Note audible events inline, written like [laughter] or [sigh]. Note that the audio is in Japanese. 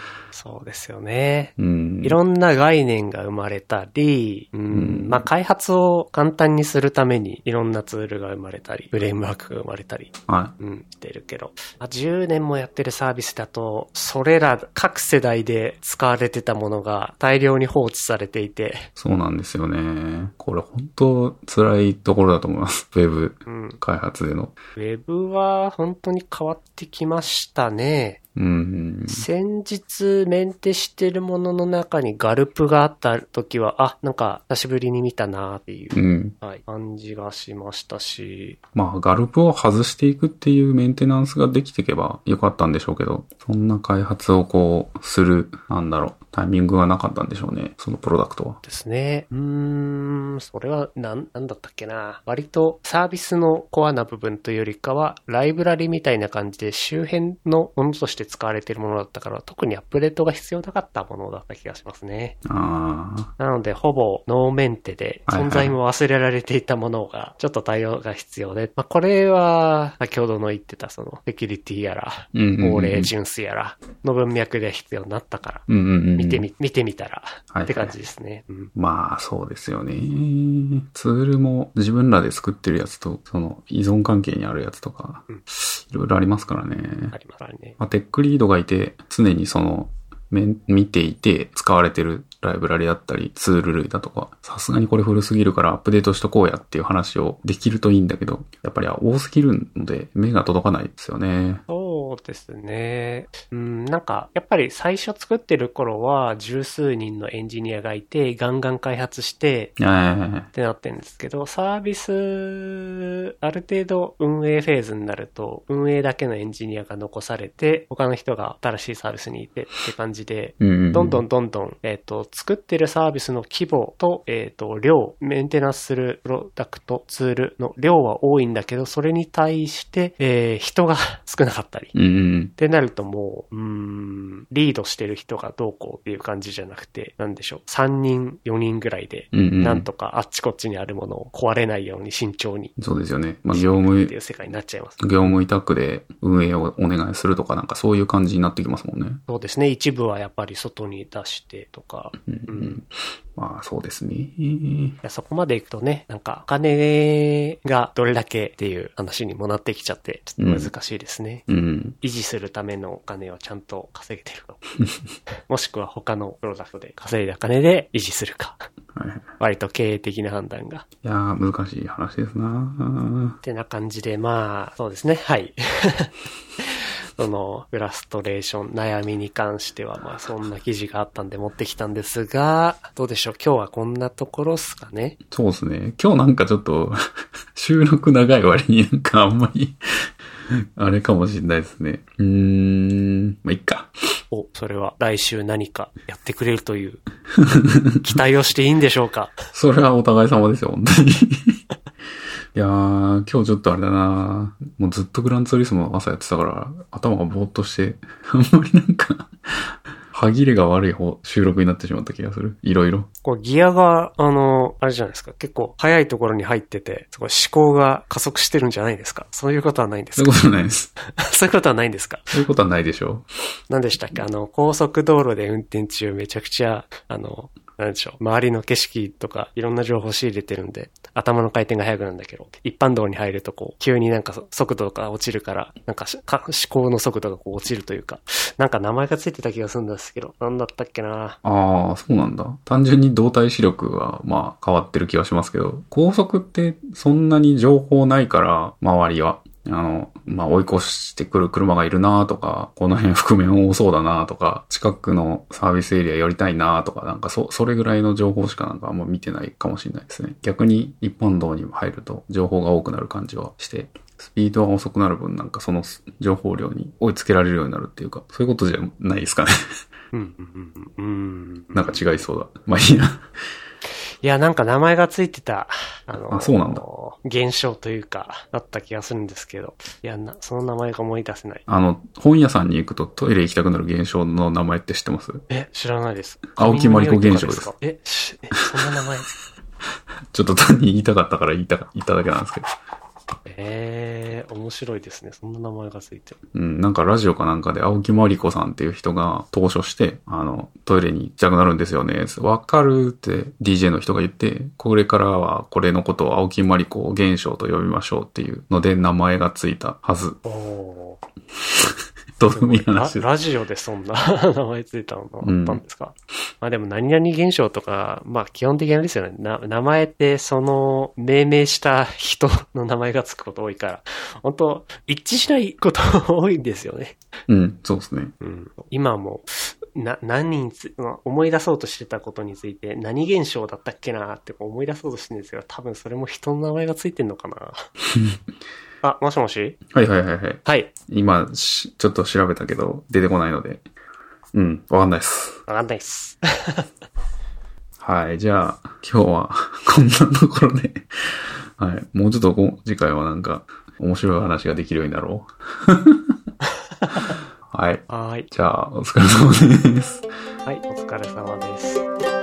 そうですよね。うん。いろんな概念が生まれたり、うんうんまあ開発を簡単にするためにいろんなツールが生まれたり、フレームワークが生まれたり、はうん、してるけど、まあ、10年もやってるサービスだと、それら各世代で使われてたものが大量に放置されていて、い。そうなんですよね。これ本当辛いところだと思います。 [laughs] ウェブうん、開発での。ウェブは本当に変わってきましたね。うん。先日メンテしてるものの中にガルプがあった時は、あ、なんか久しぶりに見たなっていうう、ん。はい、感じがしましたし、まあ、ガルプを外していくっていうメンテナンスができていけばよかったんでしょうけど、そんな開発をこう、する、なんだろう、タイミングがなかったんでしょうね、そのプロダクトは。ですね。うーん、それは、なん、なんだったっけな。割とサービスのコアな部分というよりかは、ライブラリみたいな感じで周辺のものとして使われているものだったから、特にアップデートが必要なかったものだった気がしますね。ああ、なので、ほぼノーメンテで、はいはい存在も忘れられていたものが、ちょっと対応が必要で、まあ、これは、先ほどの言ってた、その、セキュリティやら、うんうんうん法令純粋やら、の文脈で必要になったから、うんうんうん。見てみ、見てみたら、はいって感じですね。うんまあ、そうですよね。ツールも自分らで作ってるやつと、その依存関係にあるやつとかうん、いろいろありますからね。ありますからね。まあ、テックリードがいて、常にその、めん見ていて使われてるライブラリだったり、ツール類だとか、さすがにこれ古すぎるからアップデートしとこうやっていう話をできるといいんだけど、やっぱり多すぎるので目が届かないですよね。そうですね。うん、なんか、やっぱり最初作ってる頃は、十数人のエンジニアがいて、ガンガン開発して、ええってなってるんですけど、サービス、ある程度運営フェーズになると、運営だけのエンジニアが残されて、他の人が新しいサービスにいてって感じで、ううどんどんどんどん、えっ、と、作ってるサービスの規模と、えっ、と、量、メンテナンスするプロダクト、ツールの量は多いんだけど、それに対して、えー人が少なかったり。っうんうん。てなるともう、うーん、リードしてる人がどうこうっていう感じじゃなくて、なんでしょう。3人、4人ぐらいで、うんうん。なんとかあっちこっちにあるものを壊れないように慎重にそうですよね。まあ、業務ってい、う世界になっちゃいます。業務委託で運営をお願いするとかなんかそういう感じになってきますもんね。そうですね。一部はやっぱり外に出してとか、うんまあそうですね。いやそこまで行くとね、なんか、お金がどれだけっていう話にもなってきちゃって、ちょっと難しいですね。うん。維持するためのお金をちゃんと稼げてるか。もしくは他のプロダクトで稼いだ金で維持するか。はいはい割と経営的な判断が。いやー、難しい話ですなってな感じで、まあ、そうですね。はい。 [laughs] その、フラストレーション、悩みに関しては、まあ、そんな記事があったんで持ってきたんですが、どうでしょう今日はこんなところっすかねそうですね。今日なんかちょっと、 [laughs] 収録長い割になんかあんまり、 [laughs] あれかもしれないですね。うーん。まあ、いっか。お、それは来週何かやってくれるという、期待をしていいんでしょうかそれはお互い様ですよ、本当に。い [laughs] やー、今日ちょっとあれだなもうずっとグランツーリスモ朝やってたから、頭がぼーっとして、あんまりなんか、歯切れが悪い方、収録になってしまった気がする。いろいろ。 [laughs] こうギアが、あの、あれじゃないですか。結構早いところに入ってて、すごい思考が加速してるんじゃないですかそういうことはないんでそすういうかことないです。 [laughs] そういうことはないんですかそういうことはないでしょ何でしたっけあの、高速道路で運転中めちゃくちゃ、あの、なんでしょう、周りの景色とかいろんな情報を仕入れてるんで、頭の回転が速くなるんだけど、一般道に入るとこう、急になんかそ速度が落ちるから、なんかしか思考の速度がこう落ちるというか、なんか名前がついてた気がするんですけど、なんだったっけなう。ああ、そうなんだ。単純に動体視力は、まあ、変わってる気はしますけど、高速ってそんなに情報ないから、周りは。あの、まあ、追い越してくる車がいるなとか、この辺覆面多そうだなとか、近くのサービスエリア寄りたいなとか、なんかそ、それぐらいの情報しかなんかあんま見てないかもしれないですね。逆に一般道に入ると情報が多くなる感じはして、スピードが遅くなる分なんかその情報量に追いつけられるようになるっていうか、そういうことじゃないですかね。 [laughs] うん、うん、うんうん、うん。なんか違いそうだ。まあいいや。いや、なんか名前がついてた、あの、あそうなんだ現象というか、だった気がするんですけど、いや、なその名前が思い出せない。あの、本屋さんに行くとトイレ行きたくなる現象の名前って知ってますえ、知らないです。青木まりこ現象ですかえ、しえそ [laughs] んな名前ちょっと単に言いたかったから言いたか、言っただけなんですけど。えー、面白いですね。そんな名前がついてる。うん、なんかラジオかなんかで青木まりこさんっていう人が投書して、あの、トイレに行きたくなるんですよね。わかるって DJ の人が言って、これからはこれのことを青木まりこ現象と呼びましょうっていうので名前がついたはず。おー。どうでもいい話ですララジオでそんな [laughs] 名前ついたのあったんですか、まあでも何々現象とか、まあ基本的にあれですよね。な名前ってその命名した人の名前がつくこと多いから、本当一致しないこと多いんですよね。うん、そうですね。うん、今も、な、何につ、思い出そうとしてたことについて、何現象だったっけなって思い出そうとしてるんですけど、多分それも人の名前がついてんのかなあ、もしもしはいはいはいはい。はい。今、しちょっと調べたけど、出てこないので。うん、わかんないです。わかんないっす。はい、じゃあ、今日は、 [laughs] こんなところで。はい、もうちょっとこ次回はなんか、面白い話ができるようになろう。 [laughs] はい。はーい。じゃあ、お疲れ様です。はい、お疲れ様です。